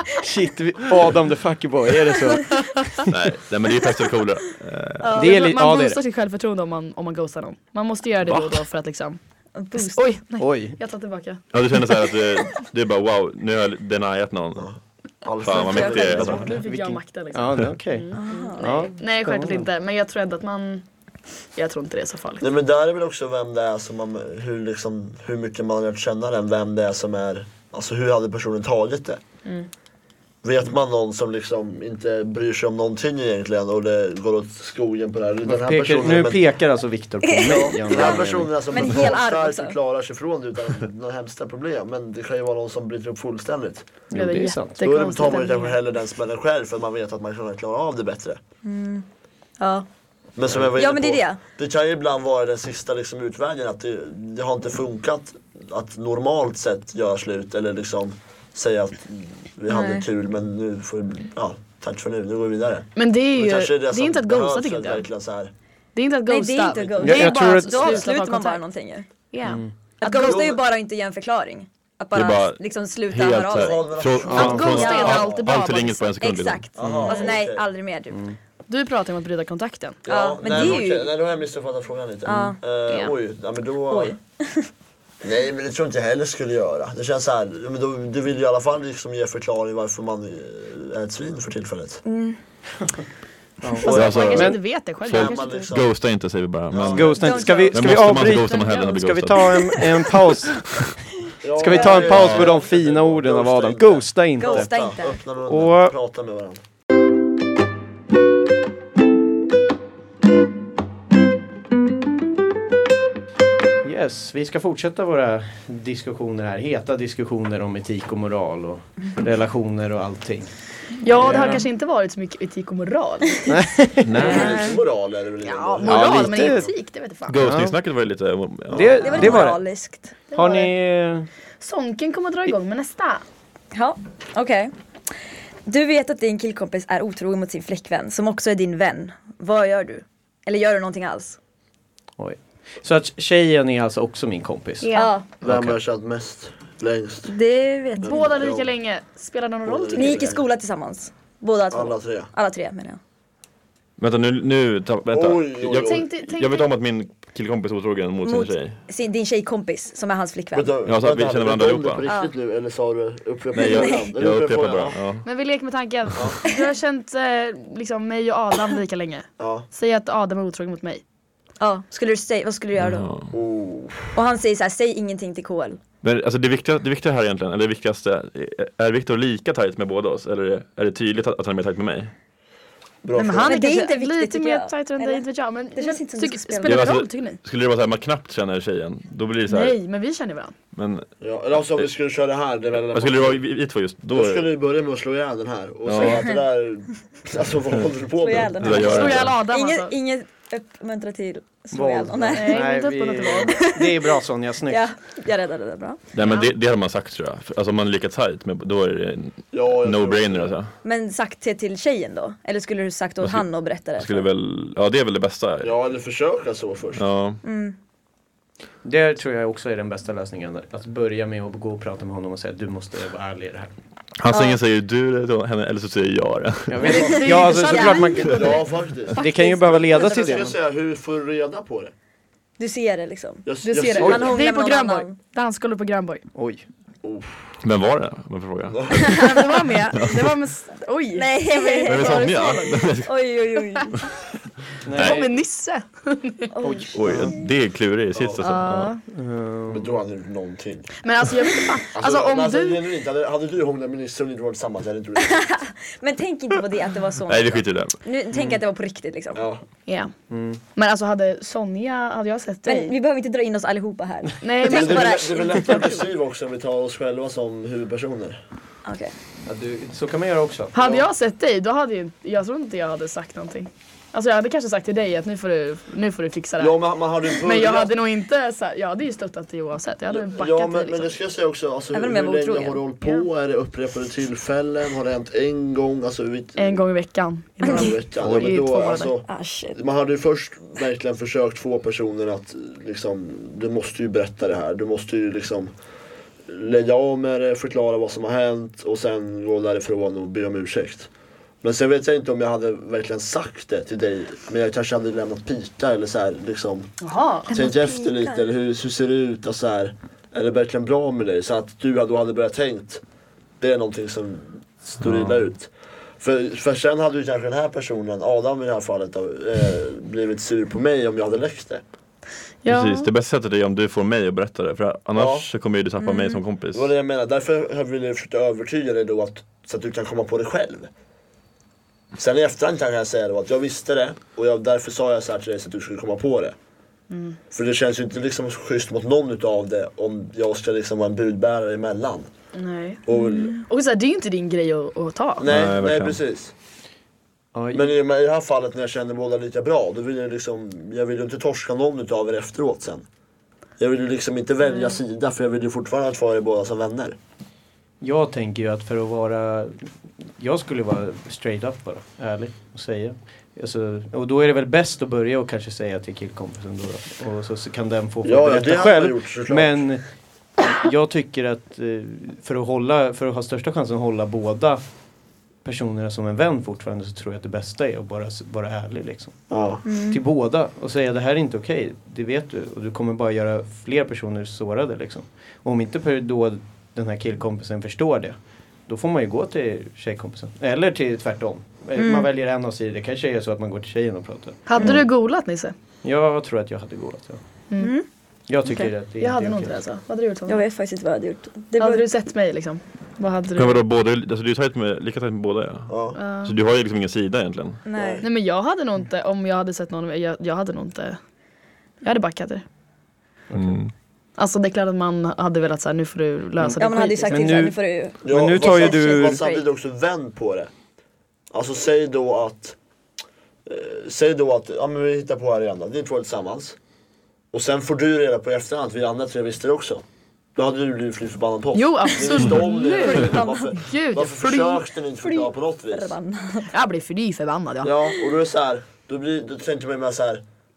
Shit, vi- Adam the fuckboy, är det så? nej, nej men det är faktiskt lite coolare. Det är man li- ja, det är boostar det. sitt självförtroende om man, om man ghostar någon. Man måste göra det då och då för att liksom, Boost. oj, nej, Oj. jag tar tillbaka. Ja, du känner så här att du, du är bara wow, nu har jag deniat någon. Alfred. Fan, vad mäktig jag är, alltså. Nu fick Vilken- jag makten liksom. Ja, det Mm. är okej. Ja. Nej självklart Spännande. inte, men jag tror ändå att man, jag tror inte det är så farligt. Nej men där är väl också vem det är som man, hur, liksom, hur mycket man har lärt känna den, vem det är som är, alltså hur hade personen tagit det? Vet man någon som liksom inte bryr sig om någonting egentligen och det går åt skogen på det här. Den här Pekar, personen, nu men- pekar alltså Viktor på mig. Ja, av den någon här anledning. personen är som Men är hel arm stark också. och klarar sig från det utan några hemska problem. Men det kan ju vara någon som bryter upp fullständigt. Jo, det är sant. Då är det- tar man ju kanske hellre den smällen själv för man vet att man kan klara av det bättre. Ja. Men som jag var Ja, inne men det är på, det kan ju ibland vara den sista liksom, utvägen att det, det har inte funkat att normalt sett göra slut eller liksom säga att vi hade Nej. kul men nu får vi, ja tack för nu, nu går vi vidare. Men det är Och ju, det, kanske är som inte att behövs för ghosta tycker att inte jag. verkligen så här. Det är inte att Nej ghosta. det är inte ghost. Jag- Det är jag bara tror att att- Då sluta avslutar ta man bara kontakt. någonting ju. Yeah. Mm. Att ghosta är ju bara inte ge en förklaring. Att bara, bara liksom sluta Helt höra av så sig. här, från, från, från, ghosta är allt- alltid bra, allt till bara inget på en sekund. liksom. Exakt. Alltså nej, okej. aldrig mer typ. Du pratar om att bryta kontakten. Ja, men nej, det är ju- okej, nej, då har jag missuppfattat frågan lite. Ja. Eh, Ja. Oj, ja, men då... Oj. nej, men det tror jag inte heller skulle göra. Det känns så här, ja, men då, du vill ju i alla fall liksom ge förklaring varför man eh, är ett svin för tillfället. Alltså, alltså, man kanske men- inte vet det själv. Folk- Man När kanske man inte... liksom- Ghosta inte säger vi bara. Men, Ghosta inte. Ska vi, ska men vi måste man inte avbryta? ghosta om man hellre blir Ska vi ghostad? ta en, en paus? Ska vi Eh, ta en paus på de fina orden av Adam? Ghosta inte. Ghosta Öppna, inte. öppna munnen, Och- prata med varandra. Yes, vi ska fortsätta våra diskussioner här. Heta diskussioner om etik och moral och relationer och allting. Ja, det har kanske inte varit så mycket etik och moral. Men lite moral är det väl Ja, ändå? moral, Ja, men lite- etik, det vet jag fan. Ghosting-snacket var ju lite... Ja. Det Det, det var lite var det. moraliskt. Har ni... Sonken kommer att dra igång med nästa. Ja, okej. Du vet att din killkompis är otrogen mot sin flickvän som också är din vän. Vad gör du? Eller gör du någonting alls? Oj. Så att tjejen är alltså också min kompis? Ja, Vem har kört mest? Längst? det vet jag. Båda lika länge, spelar det någon roll? tycker Ni gick i skola tillsammans? Båda två? Alla tre. Alla tre menar jag. Vänta nu, nu ta, vänta. Oj, oj, oj. Jag, Tänk dig- tänk jag vet dig- om att min killkompis är otrogen mot sin Mot tjej. sin, din tjejkompis som är hans flickvän. Vänta, Ja, så att vi vänta, känner vet varandra du om allihopa. det på riktigt nu eller sa du upprepa Nej, jag, frågan? Eller jag upprepa upprepar bara. frågan? Ja. Men vi leker med tanken. Du har känt eh, liksom mig och Adam lika länge. Ja. Säg att Adam är otrogen mot mig. Ja, skulle du säga, vad skulle du göra då? Mm. Oh. Och han säger så här, säg ingenting till KL. Men alltså det viktiga, det viktiga här egentligen, eller det viktigaste, är- är Viktor lika tajt med båda oss? Eller är- är det tydligt att, att han är mer tajt med mig? Bra men fråga. han är, Men det är kanske inte viktigt, lite tycker mer jag. tajtare än Eller? dig, inte vet jag. Men, känns men inte som tycker, det spelar spelar det någon roll roll. tycker ni? Skulle det vara så här, man knappt känner tjejen, då blir det så här. Nej, men vi känner varandra. Men Ja, eller alltså om vi skulle köra det här. Det vad väl, skulle det vara vi vi två just då? då skulle du börja med att slå ihjäl den här och säga att det där, alltså vad håller du på Slå ihjäl den med? Det där här. gör Slår jag ihjäl inte. Adam Ingen, alltså. ingen uppmuntra till slå ihjäl någon. Nej. Nej, inte vi- uppmuntra till våld. Det är bra Sonja, snyggt. Ja, jag räddade det bra. Nej men det, det hade man sagt tror jag. För- Alltså om man är lika tight, men då är det en Ja, jag tror- no-brainer alltså. Men sagt det till tjejen då? Eller skulle du sagt åt skulle- han att berätta det? Jag skulle väl, ja det är väl det bästa. Ja, eller försöka så först. Ja. Det tror jag också är den bästa lösningen. Att börja med att gå och prata med honom och säga du måste vara ärlig i det här. Antingen säger du det till henne eller så säger jag det. Jag vet, ja, alltså, såklart man, Ja, faktiskt. det kan ju behöva leda till Jag det. ska säga, hur får du reda på det? Du ser det liksom. Jag, Du jag ser det. såg det. det är på Någon Grönborg. annan. Dansgolvet på Grönborg. Oj. Vem var det? Varför frågar jag? det var med. Det var med. Oj. Nej, Vem är Sonja? oj oj oj. Det var Nej. med Nisse. oj. Oj, det är klurigt sist alltså. Ja. Men då hade du gjort någonting. Men alltså jag vet inte fan. Alltså men om du. genuint, hade, hade du hånglat med Nisse och ni inte varit tillsammans hade du inte gjort det. Men tänk inte på det att det var så. Nej vi skiter i det. Nu tänk att det var på riktigt liksom. Ja. Ja. Men alltså hade Sonja, hade jag sett dig? Men vi behöver inte dra in oss allihopa här. Nej Men men det, är väl, bara- det är väl lättare att beskriva också om vi tar oss själva som huvudpersoner. Okej. Ja, du, så kan man göra också. hade jag sett dig då hade ju, jag tror inte jag hade sagt någonting. Alltså jag hade kanske sagt till dig att nu får du, nu får du fixa det här. Ja, men man hade ju Men jag börjat- hade nog inte, så här, jag hade ju stöttat dig oavsett. Jag hade backat Ja men, dig men liksom. det ska jag säga också, alltså, hur, Även hur om jag var länge otrogen. har du hållit på? Är det upprepade tillfällen? Har det hänt en gång? Alltså, vi, En gång i veckan. I några i veckor. veckan? Ja, Oj, men två då, månader. alltså, Ah shit. man hade ju först verkligen försökt få personen att liksom, du måste ju berätta det här. Du måste ju liksom lägga av med det, förklara vad som har hänt och sen gå därifrån och be om ursäkt. Men sen vet jag inte om jag hade verkligen sagt det till dig. Men jag kanske hade lämnat pika eller så här, liksom. Jaha. Tänk efter lite, eller hur, hur ser det ut och så här. Är det verkligen bra med dig? Så att du då hade börjat tänkt, det är någonting som står illa ut. För, för sen hade ju kanske den här personen, Adam i det här fallet, då, eh, blivit sur på mig om jag hade läckt det. Ja. Precis, det bästa sättet är om du får mig att berätta det för annars Ja. så kommer ju du tappa mig som kompis. Det var det jag menade, därför har vi velat försöka övertyga dig då att, så att du kan komma på det själv. Sen i efterhand kan jag säga då att jag visste det och jag, därför sa jag så här till dig så att du skulle komma på det. För det känns ju inte liksom schysst mot någon utav det om jag ska liksom vara en budbärare emellan. Nej. Och, Och så här, det är ju inte din grej att, att ta. Nej, Nej, nej, verkligen. precis. Oj. Men i, men i det här fallet när jag känner båda lika bra, då vill jag liksom, jag vill ju inte torska någon utav er efteråt sen. Jag vill ju liksom inte välja sida för jag vill ju fortfarande ha kvar er båda som vänner. Jag tänker ju att för att vara... Jag skulle vara straight up bara, ärlig och säga. Alltså, och då är det väl bäst att börja och kanske säga till killkompisen då. Och så, så kan den få Ja, ja, berätta det hade man själv. gjort, såklart. men jag tycker att eh, för att, hålla, för att ha största chansen att hålla båda personerna som en vän fortfarande så tror jag att det bästa är att bara s- vara ärlig liksom. Ja. Till Mm. båda och säga det här är inte okej, det vet du. Och du kommer bara göra fler personer sårade liksom. Och om inte per- då den här killkompisen förstår det, då får man ju gå till tjejkompisen. Eller till tvärtom. Eh, Mm. Man väljer en av sidor, det kanske är så att man går till tjejen och pratar. Hade du golat Nisse? Jag tror att jag hade gått. Ja. Mm. Jag tycker Okej. att det Jag är hade inte nog är inte det okej. alltså. Vad hade du gjort Jag Tommy? vet faktiskt inte vad jag hade gjort. Det var... Hade du sett mig liksom? Vad hade Men du? vadå, både, alltså du är tajt med, lika tajt med båda ja. Ja. Så du har ju liksom ingen sida egentligen. Nej. Nej men jag hade nog inte, om jag hade sett någon, jag, jag hade nog inte Jag hade backat det. Mm. Alltså det är klart att man hade velat såhär, nu får du lösa Ja din man hade ju skit, sagt Men till såhär, nu- nu får du Ja, Men nu vad tar ju sam- du- vad samtidigt också vänd på det. Alltså säg då att... Eh, säg då att, ja men vi hittar på här igen då. Ni två är tillsammans. Och sen får du reda på i efterhand att vi andra tre visste det också. Då hade du blivit fly förbannad på oss. Jo Ni visste om det. absolut! Varför, Gud, jag varför fly, försökte ni inte förklara på något vis? förbannad. jag blir fly förbannad ja. Ja, och då är det så här, då, blir, då tänker man ju mer så här.